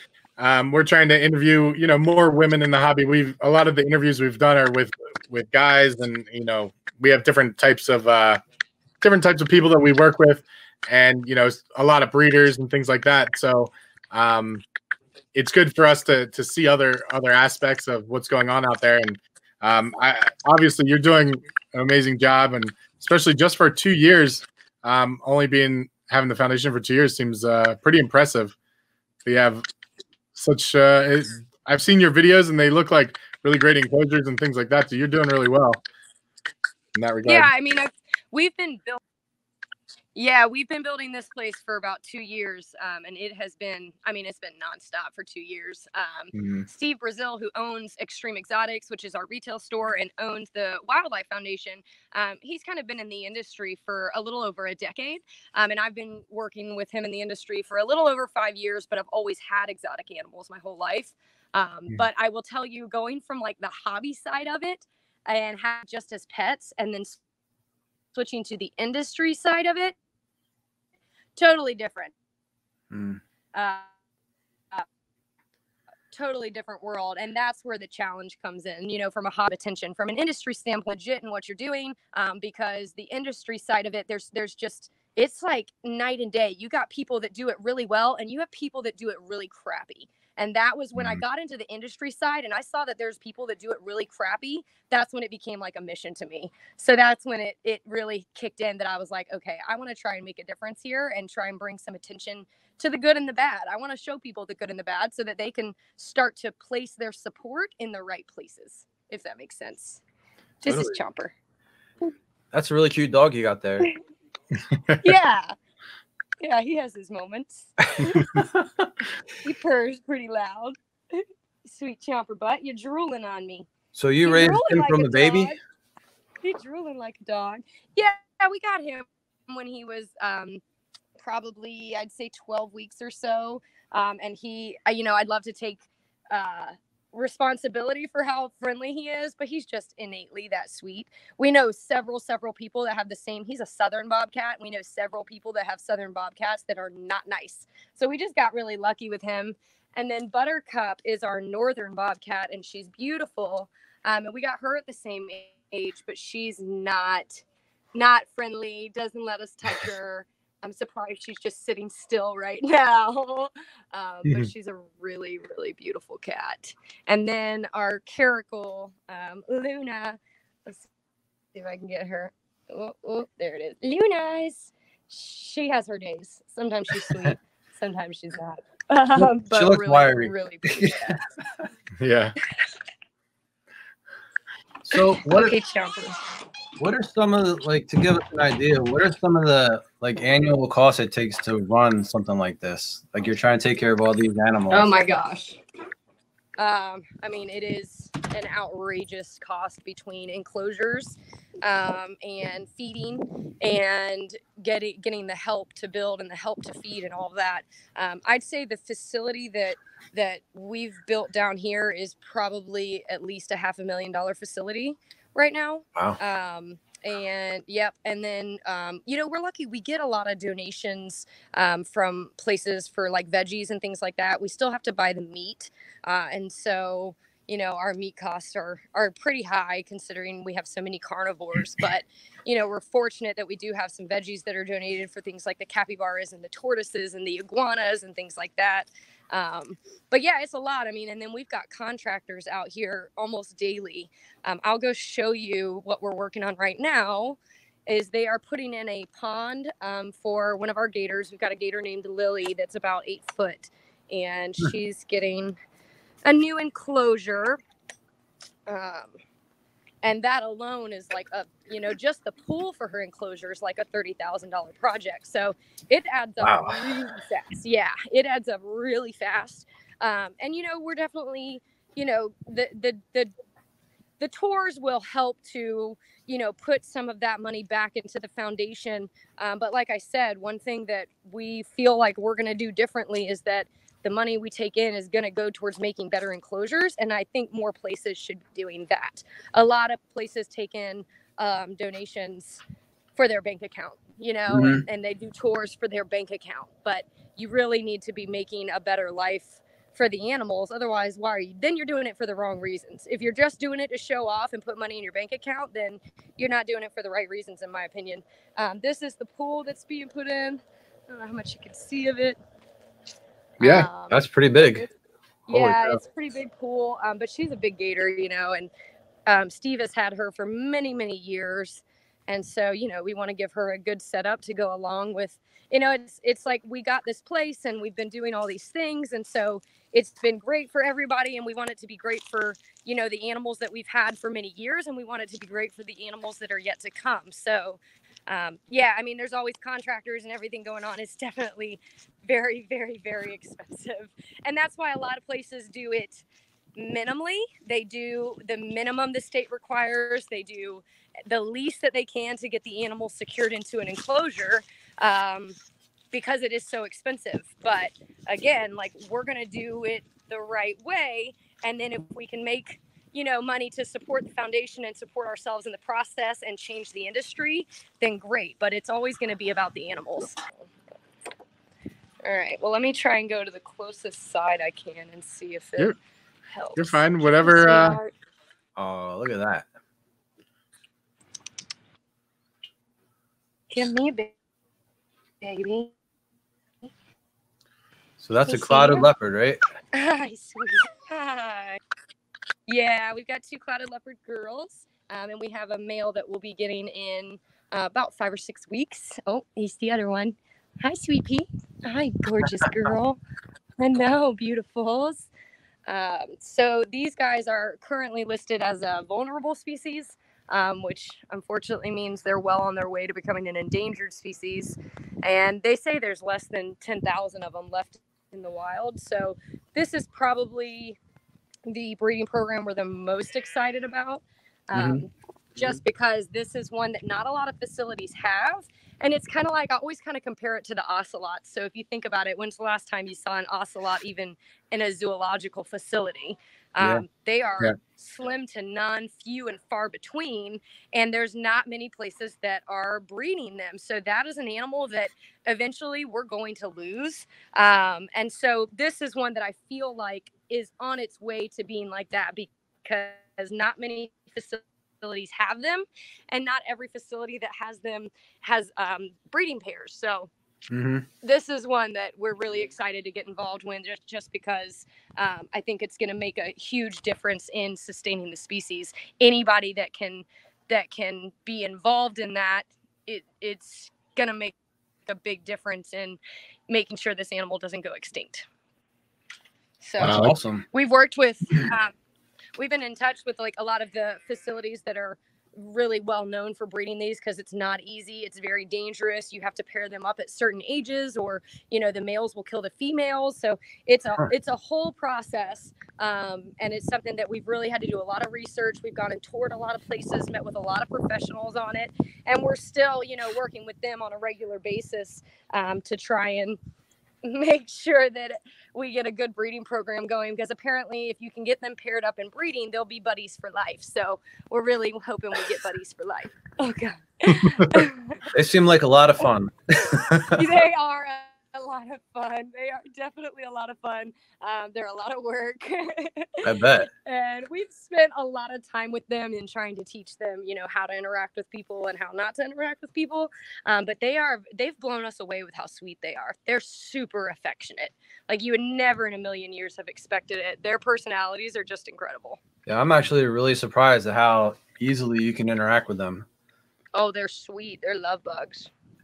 um, we're trying to interview, you know, more women in the hobby. We've a lot of the interviews we've done are with with guys, and you know, we have different types of uh, different types of people that we work with, and you know, a lot of breeders and things like that. So, um, it's good for us to to see other other aspects of what's going on out there. And um, I, obviously, you're doing an amazing job, and especially just for two years, um, only being having the foundation for two years seems uh, pretty impressive. We have such. Uh, it, I've seen your videos, and they look like really great enclosures and things like that. So you're doing really well in that regard. Yeah, I mean, I've, we've been building yeah, we've been building this place for about two years, um, and it has been, I mean, it's been nonstop for two years. Um, mm-hmm. Steve Brazil, who owns Xtreme Exotics, which is our retail store, and owns the Wildlife Foundation, um, he's kind of been in the industry for a little over a decade. Um, and I've been working with him in the industry for a little over five years, but I've always had exotic animals my whole life. Mm-hmm. But I will tell you, going from like the hobby side of it and have just as pets, and then switching to the industry side of it totally different. Mm. Uh, uh, totally different world and that's where the challenge comes in you know from a hot attention from an industry standpoint legit in what you're doing um, because the industry side of it there's there's just it's like night and day you got people that do it really well and you have people that do it really crappy and that was when mm-hmm. I got into the industry side and I saw that there's people that do it really crappy. That's when it became like a mission to me. So that's when it it really kicked in that I was like, okay, I want to try and make a difference here and try and bring some attention to the good and the bad. I want to show people the good and the bad so that they can start to place their support in the right places, if that makes sense. This totally. is Chomper. That's a really cute dog you got there. yeah. Yeah, he has his moments. he purrs pretty loud. Sweet chomper butt, you're drooling on me. So you He's raised him like from a, a baby? He's drooling like a dog. Yeah, we got him when he was um, probably, I'd say, 12 weeks or so. Um, and he, you know, I'd love to take uh, responsibility for how friendly he is, but he's just innately that sweet. We know several, several people that have the same. He's a Southern Bobcat. We know several people that have Southern Bobcats that are not nice. So we just got really lucky with him. And then Buttercup is our Northern Bobcat, and she's beautiful. Um, and we got her at the same age, but she's not not friendly. Doesn't let us touch her. I'm surprised she's just sitting still right now. Um, but she's a really, really beautiful cat. And then our caracal, um, Luna. Let's see if I can get her. Oh, oh, there it is. Luna's. She has her days. Sometimes she's sweet, sometimes she's not. Um, but she looks really, wiry. Really yeah. So what? Okay, what are some of the, like to give us an idea? What are some of the like annual costs it takes to run something like this? Like you're trying to take care of all these animals. Oh my gosh. Um, I mean, it is an outrageous cost between enclosures um, and feeding and getting getting the help to build and the help to feed and all that. Um, I'd say the facility that that we've built down here is probably at least a half a million dollar facility right now. Wow. Um, and yep and then um, you know we're lucky we get a lot of donations um, from places for like veggies and things like that we still have to buy the meat uh, and so you know our meat costs are are pretty high considering we have so many carnivores but you know we're fortunate that we do have some veggies that are donated for things like the capybaras and the tortoises and the iguanas and things like that um, but yeah, it's a lot. I mean, and then we've got contractors out here almost daily. Um, I'll go show you what we're working on right now. Is they are putting in a pond um, for one of our gators. We've got a gator named Lily that's about eight foot, and hmm. she's getting a new enclosure. Um, and that alone is like a you know just the pool for her enclosure is like a thirty thousand dollar project. So it adds up wow. really fast. Yeah, it adds up really fast. Um, and you know we're definitely you know the the the the tours will help to you know put some of that money back into the foundation um, but like i said one thing that we feel like we're going to do differently is that the money we take in is going to go towards making better enclosures. And I think more places should be doing that. A lot of places take in um, donations for their bank account, you know, mm-hmm. and, and they do tours for their bank account. But you really need to be making a better life for the animals. Otherwise, why are you? Then you're doing it for the wrong reasons. If you're just doing it to show off and put money in your bank account, then you're not doing it for the right reasons, in my opinion. Um, this is the pool that's being put in. I don't know how much you can see of it. Yeah, um, that's pretty big. yeah, it's pretty big pool. Um, but she's a big gator, you know, and um, Steve has had her for many, many years. And so, you know, we want to give her a good setup to go along with, you know, it's it's like we got this place and we've been doing all these things. And so it's been great for everybody and we want it to be great for, you know, the animals that we've had for many years and we want it to be great for the animals that are yet to come. So um, yeah, I mean, there's always contractors and everything going on. It's definitely very, very, very expensive. And that's why a lot of places do it minimally. They do the minimum the state requires, they do the least that they can to get the animal secured into an enclosure um, because it is so expensive. But again, like we're going to do it the right way. And then if we can make you know money to support the foundation and support ourselves in the process and change the industry then great but it's always going to be about the animals All right. Well, let me try and go to the closest side I can and see if it You're- helps. You're fine. Whatever. Uh, Oh, look at that. Give me a ba- baby. So that's a see clouded leopard, right? Hi, sweet. Hi. Yeah, we've got two clouded leopard girls, um, and we have a male that we'll be getting in uh, about five or six weeks. Oh, he's the other one. Hi, sweet pea. Hi, gorgeous girl. I know, beautifuls. Um, so these guys are currently listed as a vulnerable species, um, which unfortunately means they're well on their way to becoming an endangered species. And they say there's less than 10,000 of them left in the wild. So this is probably the breeding program we're the most excited about. Um, Just because this is one that not a lot of facilities have. And it's kind of like I always kind of compare it to the ocelot. So if you think about it, when's the last time you saw an ocelot even in a zoological facility? Yeah. Um, They are Yeah. slim to none, few and far between, and there's not many places that are breeding them. So that is an animal that eventually we're going to lose. Um, and so this is one that I feel like is on its way to being like that because not many facilities have them, and not every facility that has them has um, breeding pairs. So Mm-hmm. this is one that we're really excited to get involved with just, just because um, I think it's going to make a huge difference in sustaining the species. Anybody that can that can be involved in that, it it's going to make a big difference in making sure this animal doesn't go extinct. So Wow. awesome. we've worked with um, we've been in touch with like a lot of the facilities that are really well known for breeding these because it's not easy it's very dangerous you have to pair them up at certain ages or you know the males will kill the females so it's a it's a whole process um, and it's something that we've really had to do a lot of research we've gone and toured a lot of places met with a lot of professionals on it and we're still you know working with them on a regular basis um, to try and make sure that we get a good breeding program going because apparently if you can get them paired up in breeding they'll be buddies for life. So we're really hoping we get buddies for life. Oh god. They seem like a lot of fun. they are a, a lot of fun. They are definitely a lot of fun. Um, they're a lot of work. I bet. and we've spent a lot of time with them in trying to teach them you know how to interact with people and how not to interact with people. Um, but they are they've blown us away with how sweet they are. They're super affectionate. Like you would never in a million years have expected it. Their personalities are just incredible. Yeah, I'm actually really surprised at how easily you can interact with them. oh they're sweet. They're love bugs